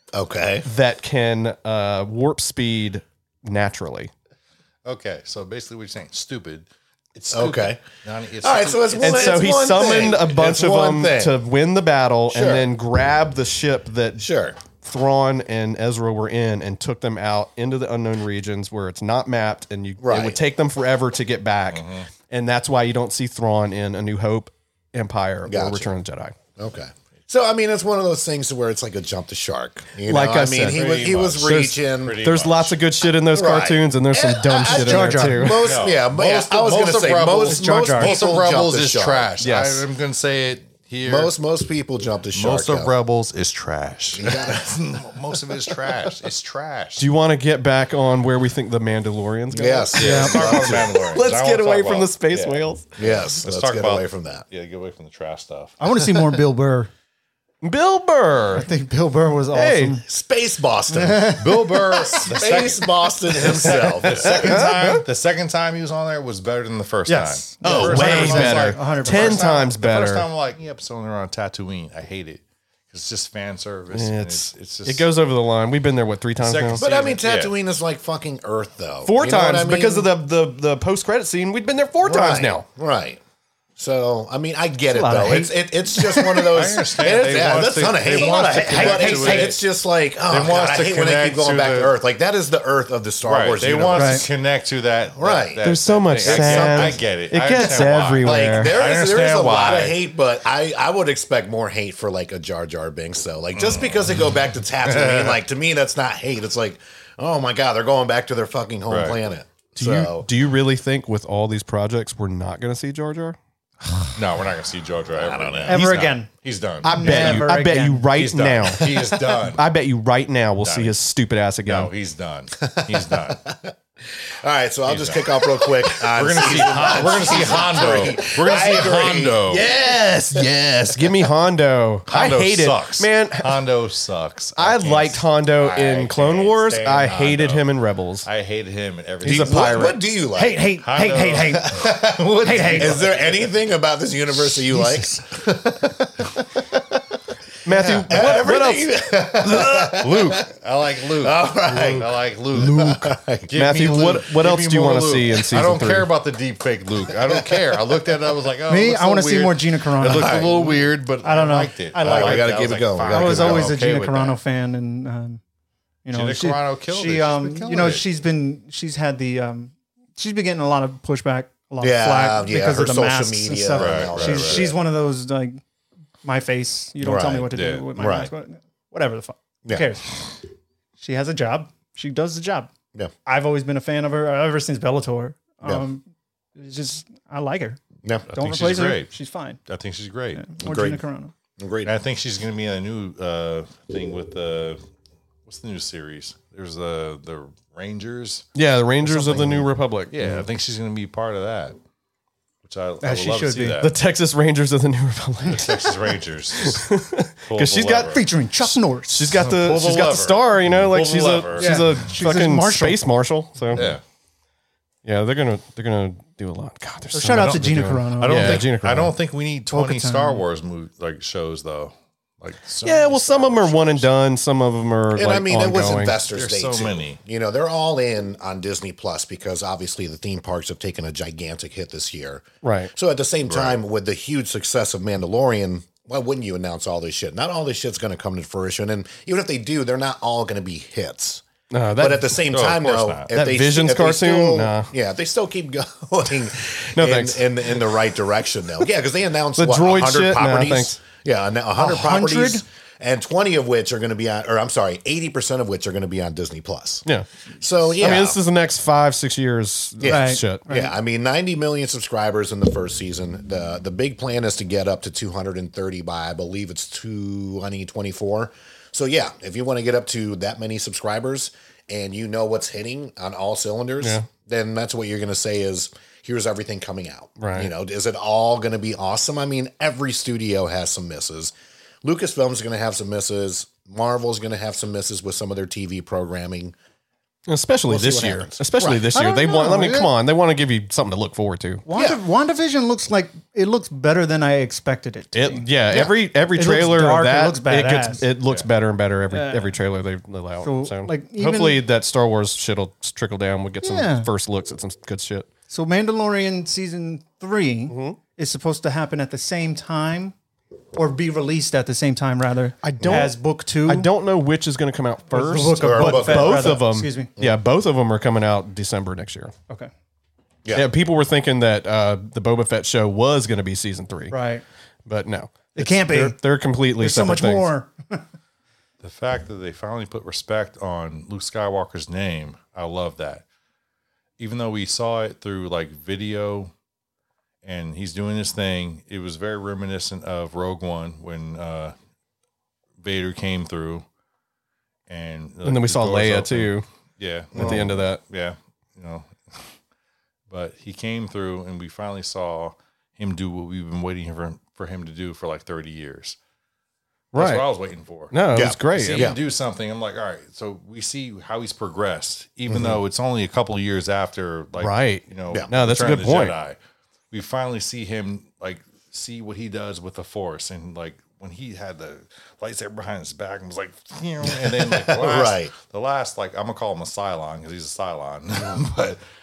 Okay. that can uh, warp speed naturally. Okay, so basically, what you're saying, stupid. It's Okay. Not- it's All right. So it's stupid. one, and so it's he one summoned thing. a bunch It's of one them thing. to win the battle Sure. and then grab the ship that Sure. Thrawn and Ezra were in and took them out into the unknown regions where it's not mapped and you it Right. Mm-hmm. would take them forever to get back. And that's why you don't see Thrawn in A New Hope, Empire, or Gotcha. Return of the Jedi. Okay. So I mean, it's one of those things where it's like a jump the shark. You Like know? I I mean, said, he was pretty he was much. There's- reaching. pretty There's much. lots of good shit in those Right. cartoons, and there's some And dumb I- I- shit in Jar there Jar. too. Most, No. yeah, most, Most I of- was going most to of say Rebels- most, Jar most Jar. Most of people Rebels jump the is shark. trash. Yes. I, am going to say it here. Most most people jump the shark. most of yeah. Rebels is trash. most of it is trash. It's trash. Do you want to get back on where we think the Mandalorians go? Yes, yeah, yes, talk about Mandalorian. I Let's wanna get talk away about- from the space yeah. whales. yes. Let's, talk get about- away from that. Yeah, get away from the trash stuff. I want to see more Bill Burr. Bill I Burr. think Bill Burr was awesome. Hey, Space Boston, Bill Burr, the Space Boston himself. second time, the second time he was on there was better than the first Yes. time. Oh, The first way time was better. like- 100%. the Ten first time- times The first better. time, I'm like, yep, someone around Tatooine. I hate it. It's just fan service. and it's, It's, it's just it goes over the line. We've been there what three times Second now? season. But I mean, Yeah. Tatooine is like fucking Earth, though. Four You know what times I mean? because of the the the post credit scene. We've been there four times Right, now. Right. So I mean, I get it lot of though. It's it, it's just one of those. I understand. it is- They yeah, want that's to- a ton of they hate. want But to connect hate- to hate- it. It's just like oh, God, want us I to hate when they connect keep going to back to the- Earth. Like that is the Earth of the Star right. Wars. They universe. want Right. to connect to that. that- Right. that- There's so that much thing. sand. I get it. I get it. It I gets understand why. everywhere. Like there I is there is a understand lot of why. hate, but I I would expect more hate for like a Jar Jar Binks. So like just because they go back to Tatooine, like to me that's not hate. It's like oh my god, they're going back to their fucking home Right. planet. Do you so do you really think with all these projects we're not going to see Jar Jar? No, we're not going to see Jar Jar ever, again. Ever He's done. again. He's done. I bet you. Never I bet again. you right He's done. now. He is done. I bet you right now we'll see it. his stupid ass again. No, he's done. He's done. all right, so I'll just kick off real quick. on We're gonna see. season Hon- one. we're gonna see Hondo. We're gonna see Hondo. Yes, yes. Give me Hondo. Hondo I hate sucks. it, man. Hondo sucks. I can't liked stand- Hondo I in Clone can't Wars. stand I hated Hondo. him in Rebels. I hate him and everything. He's a What- pirate. What, what do you like? Hate, hate, hate, Hondo. hate, hate. what- Hate, hate. Is there anything about this universe that you like? Matthew, what, what else? Luke. I like Luke. Luke. I like Luke. Give me Matthew, what- what Give else me do you more wanna Luke. see in season I don't three? care about the deep fake Luke. I don't care. I looked at it. I was like, oh, Me, it looks I so wanna see weird. more Gina Carano. It looked a little weird, but I don't know. liked it. I like it. liked I gotta was give it like, a go. I fine, gotta I was give it always I'm a okay Gina with Carano that. fan, and um, you know, Gina she, Carano killed it. she, She's um, been killing you know, it. she's been, she's had the, um, she's been getting a lot of pushback, a lot Yeah, of flack yeah, because her of the social masks and media stuff. and all she's that, right, she's one of those like my face. You don't tell me Right, what to yeah, do with my right. mask. what- Whatever the fuck. Yeah. Who cares? She has a job. She does the job. Yeah. I've always been a fan of her uh, ever since Bellator. Yeah. Um, it's just I like her. No, Don't think she's replace her. great. She's fine. I think she's great. Or Great. Gina Carano. great. And I think she's going to be in a new uh, thing with the what's the new series? There's uh, the Rangers. Yeah, the Rangers of the New Republic. Yeah, I think she's going to be part of that, which I, I would she love to should see be. that. The Texas Rangers of the New Republic. Texas Rangers. Because she's got Featuring Chuck Norris. She's got the Pull the she's got the lever. star, you know, like Pull the she's a lever. she's Yeah. a She's a fucking marshal. space marshal. So Yeah. Yeah, they're gonna they're gonna do a lot. God, there's so Shout much out to they're Gina doing. Carano. I don't Yeah, think Gina I Carano. don't think we need 20 Bo-Katan. Star Wars movie like shows though. Like so Yeah, many well, some Star of them are Wars one and done. Some of them are And like I mean, it was ongoing. Investor There's Day so too. many. You know, they're all in on Disney Plus because obviously the theme parks have taken a gigantic hit this year. Right. So at the same time, with the huge success of Mandalorian, why wouldn't you announce all this shit? Not all this shit's going to come to fruition, and even if they do, they're not all going to be hits. No, But that, at the same No, Oh, of time, course though, not. if That they- Visions if they cartoon? still- Nah. yeah, if they still keep going, No, in, thanks. in in the right direction though. Yeah, because they announced The what, droid 100 shit? Nah, properties. thanks. Yeah, and 100 100? properties, and twenty of which are going to be on, or I'm sorry, eighty percent of which are going to be on Disney Plus. yeah. So yeah, I mean, this is the next five six years. Yeah. Yeah, Right. shit. Yeah, I mean, 90 million subscribers in the first season. The the big plan is to get up to 230 by I believe it's 2024. So yeah, if you want to get up to that many subscribers and you know what's hitting on all cylinders, Yeah. then that's what you're going to say is here's everything coming out. Right. You know, is it all going to be awesome? I mean, every studio has some misses. Lucasfilm's going to have some misses. Marvel's going to have some misses with some of their TV programming. Especially We'll see this what year. happens. Especially Right. this year. don't They want. know, I mean, yeah. come on. They want to give you something to look forward to. Wanda, WandaVision looks like it looks better than I expected it to. It, be. yeah, Every every looks trailer dark, of it that looks badass. it looks better and better every every trailer they allow. out. So, So, like, even- hopefully that Star Wars shit'll trickle down. We'll get some Yeah. first looks at some good shit. So Mandalorian season 3 is supposed to happen at the same time or be released at the same time, rather. I don't- as book two. I don't know which is going to come out the first. book of but Boba both Fett, rather. of them. Excuse me. Yeah, both of them are coming out December next year. Okay, Yeah. Yeah, people were thinking that uh, the Boba Fett show was going to be season three, right. but no, It can't be. They're, they're completely There's so separate much things. more. The fact that they finally put respect on Luke Skywalker's name, I love that. Even though we saw it through like video and he's doing this thing, it was very reminiscent of Rogue One when uh Vader came through and And then we the saw doors Leia opened. too Yeah. at Oh. the end of that. yeah, you know. But he came through, and we finally saw him do what we've been waiting for him, for him to do for like thirty years. That's Right? what I was waiting for. no, Yeah. it's great. see I him mean, do something. I'm like, all right. So we see how he's progressed, even though it's only a couple of years after, like, Mm-hmm. Right. You know, Yeah. No, that's a Return good of the point. Jedi. We finally see him like see what he does with the Force, and like when he had the lightsaber behind his back and was like, "Phew," and then like the last, Right. the last like I'm gonna call him a Cylon because he's a Cylon, but